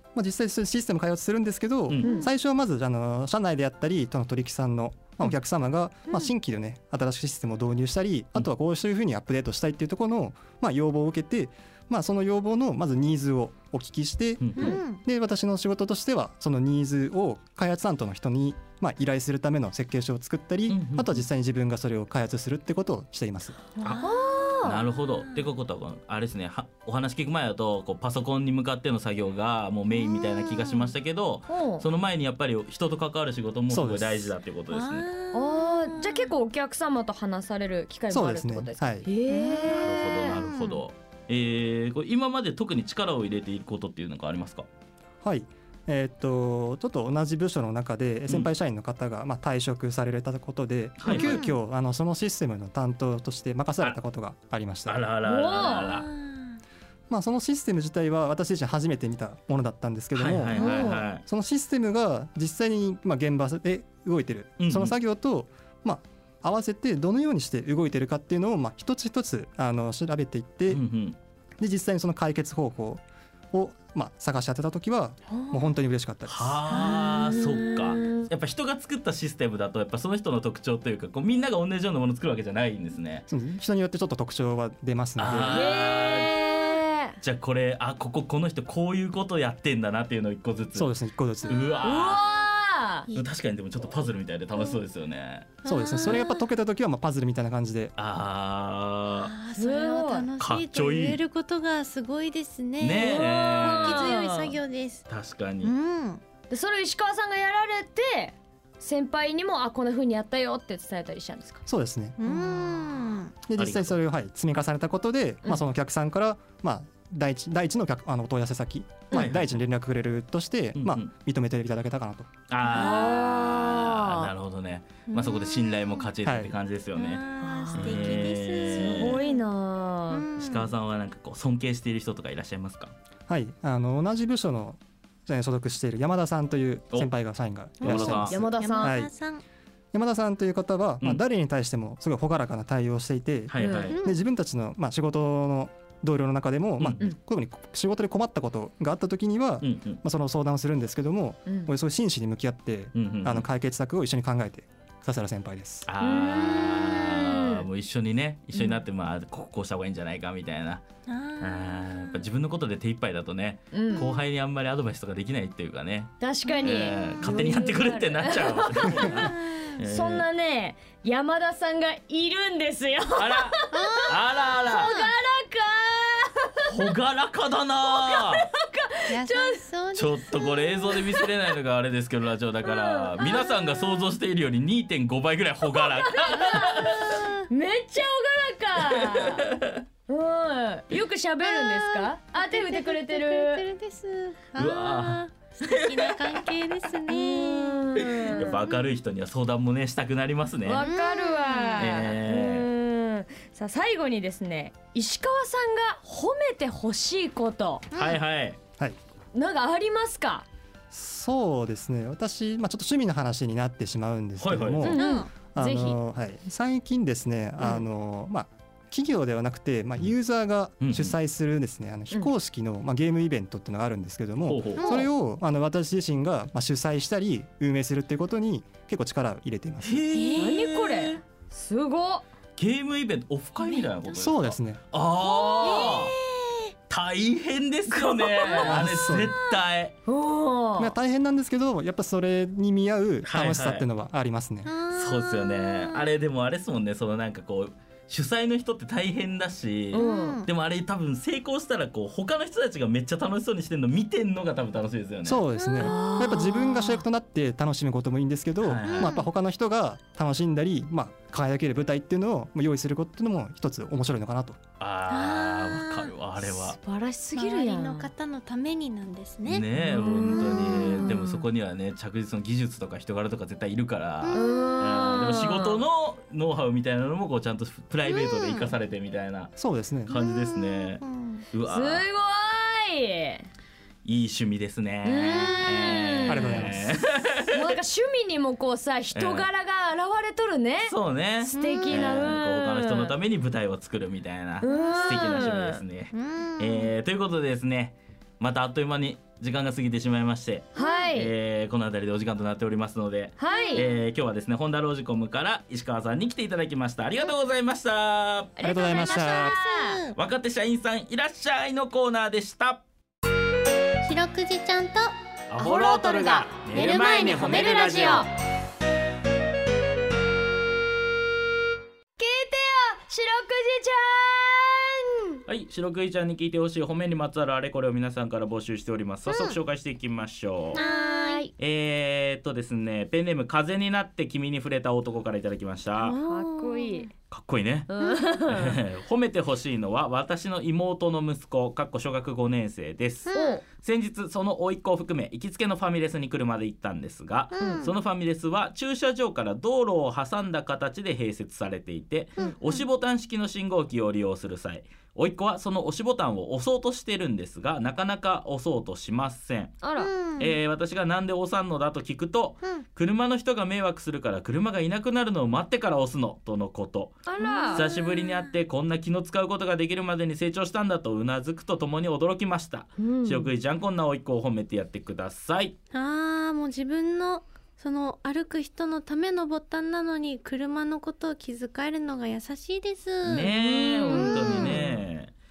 まあ、実際そういうシステム開発するんですけど、うんうん最初はまずあの社内であったり他の取引さんの、まあ、お客様が、うんまあ、新規でね新しいシステムを導入したり、あとはこういうふうにアップデートしたいっていうところの、まあ、要望を受けて、まあ、その要望のまずニーズをお聞きして、うんごいうんで私の仕事としてはそのニーズを開発担当の人に、まあ、依頼するための設計書を作ったり、うんうんあとは実際に自分がそれを開発するってことをしています。なるほど。ってことはこのあれですねはお話聞く前だとこうパソコンに向かっての作業がもうメインみたいな気がしましたけどおーその前にやっぱり人と関わる仕事もすそごういです大事だっていうことですね。あーじゃあ結構お客様と話される機会もあるってことですか。そうですなるへーほどなるほど。えー、これ今まで特に力を入れていることっていうのがありますかはいえーっとちょっと同じ部署の中でん先輩社員の方が、まあ、退職されたことで、はい急遽あのそのシステムの担当として任されたことがありましあたらあらあらああら。まあ、そのシステム自体は私自身初めて見たものだったんですけどはいも、はいはいはい。そのシステムが実際に、まあ、現場で動いてる、うんうんその作業と、まあ、合わせてどのようにして動いてるかっていうのを、まあ、一つ一つあの調べていって、うんうんで実際にその解決方法を、まあ、探し当てた時はもう本当に嬉しかったです。はあそっかうんやっぱ人が作ったシステムだとやっぱその人の特徴というかこうみんなが同じようなものを作るわけじゃないんですね。そうですね人によってちょっと特徴は出ますのであーへーじゃあこれあこここの人こういうことやってんだなっていうのを一個ずつそうですね一個ずつううわわー確かにでもちょっとパズルみたいで楽しそうですよね、そうですねそれがやっぱ解けた時はまあパズルみたいな感じでああーそれを楽しいと言えることがすごいですーねね根え気強い作業です確かうにんーでそれを石川さんがやられて先輩にもあこんな風にやったよって伝えたりしたんですか。そうですねうんありがでとう実際それを、はい、積み重ねたことで、うまんあ、そのお客さんから、まあ、第一第一のお客あのお問い合わせ先、まはいはあ、い第一に連絡くれるとして、うんうんまあ、認めていただけたかなとあああーなるほどねまあそこで信頼も勝ち得たって感じですよね、あー素うん敵ですへーすごいなー。石川さんはなんかこう尊敬している人とかいらっしゃいますかはいあの同じ部署のえー所属している山田さんという先輩が社員がいらっしゃいます山田さん。山田さん山田さんという方は、まうあ、ん誰に対してもすごい朗らかな対応をしていて、はいはい、うんで自分たちの、まあ、仕事の同僚の中でも、まあうんうんこういうふうに仕事で困ったことがあった時には、うまんうんあ、その相談をするんですけども、うんこれそういう真摯に向き合って、うんうんあの解決策を一緒に考えて笹原先輩です。あうーんもう一緒にね一緒になってまあこここうした方がいいんじゃないかみたいな、ああーーやっぱ自分のことで手一杯だとねうん後輩にあんまりアドバイスとかできないっていうかね、確かに、えー勝手にやってくれってなっちゃう、えーそんなね山田さんがいるんですよあら、あらあら、ほがらかだな。優しそうですちょっとこれ映像で見せれないのがあれですけど、ラジオだから、皆さんが想像しているより2.5倍ぐらいほがらか。めっちゃ朗ら かうんよく喋るんですかあ手振ってくれてる手振ってくれてですうわあー素敵な関係ですねうんやっぱ明るい人には相談もね、したくなりますね。わかるわ、えうんさあ最後にですね石川さんが褒めてほしいことはいはい。はい、なんかありますか、そうですね私、まあ、ちょっと趣味の話になってしまうんですけども、はいうんあぜひのはい、最近ですねあの、まあ、企業ではなくて、まあ、ユーザーがうん主催するですね、あの非公式の、まあ、ゲームイベントっていうのがあるんですけども、ほうほう。それをあの私自身がまあ主催したり運営するっていうことに結構力を入れています。へー何これすごっゲームイベントオフ会みたいなことですかそうですねああ大変ですよねあれそう絶対おお、まあ、大変なんですけどやっぱそれに見合う楽しさっていうのはありますね、そうですよねあれ、れでもあれですもんねそのなんかこう主催の人って大変だし、うんでもあれ多分成功したらこう他の人たちがめっちゃ楽しそうにしてるの見てんのが多分楽しいですよね。そうですねうんやっぱ自分が主役となって楽しむこともいいんですけど、はいまはいあ、やっぱ他の人が楽しんだり、まあ、輝ける舞台っていうのをまあ用意することっていうのも一つ面白いのかなとあーあーわかるわあれは素。晴らしすぎ周るやりん。の方のためになんですね。ねえうん本当にでもそこにはね着実の技術とか人柄とか絶対いるから、うう方うんでん。も仕事のノウハウみたいなのもこうちゃんとプライベートで生かされてみたいなそうですね感じですねう。んうすわ ごーい。いい趣味ですね。うんえーありがとうございます。もうなんか趣味にもこうさ人柄が現れとるね。そうね。素敵えーな。うんなんか他の人のために舞台を作るみたいな素うん敵な趣味ですね。うんえーということでですねまたあっという間に時間が過ぎてしまいまして、はい、えーこの辺りでお時間となっておりますので、はい、えー今日はですねホンダロージコムから石川さんに来ていただきましたありがとうございました、ありがとうございました若手社員さんいらっしゃいのコーナーでした白くじちゃんとアホロートルが寝る前に褒めるラジオ聞いてよ白くじちはい白クイちゃんに聞いてほしい褒めにまつわるあれこれを皆さんから募集しております早速紹介していきましょう、ゃんははーいえー、っとですねペンネーム風になって君に触れた男からいただきましたかっこいい、かっこいいねうん、え ー褒めてほしいのは私の妹の息子かっこ小学5年生ですうん先日その甥っ子を含め行きつけのファミレスに車で行ったんですがうんそのファミレスは駐車場から道路を挟んだ形で併設されていてうん押しボタン式の信号機を利用する際甥っ子はその押しボタンを押そうとしてるんですがなかなか押そうとしません、あら、うんえー私がなんで押さんのだと聞くとうん車の人が迷惑するから車がいなくなるのを待ってから押すのとのことあら久しぶりに会ってこんな気の使うことができるまでに成長したんだとうなずくとともに驚きました、うん白くいちゃんこんな甥っ子を褒めてやってくださいあーもう自分のその歩く人のためのボタンなのに車のことを気遣えるのが優しいです。ねえうん本当にね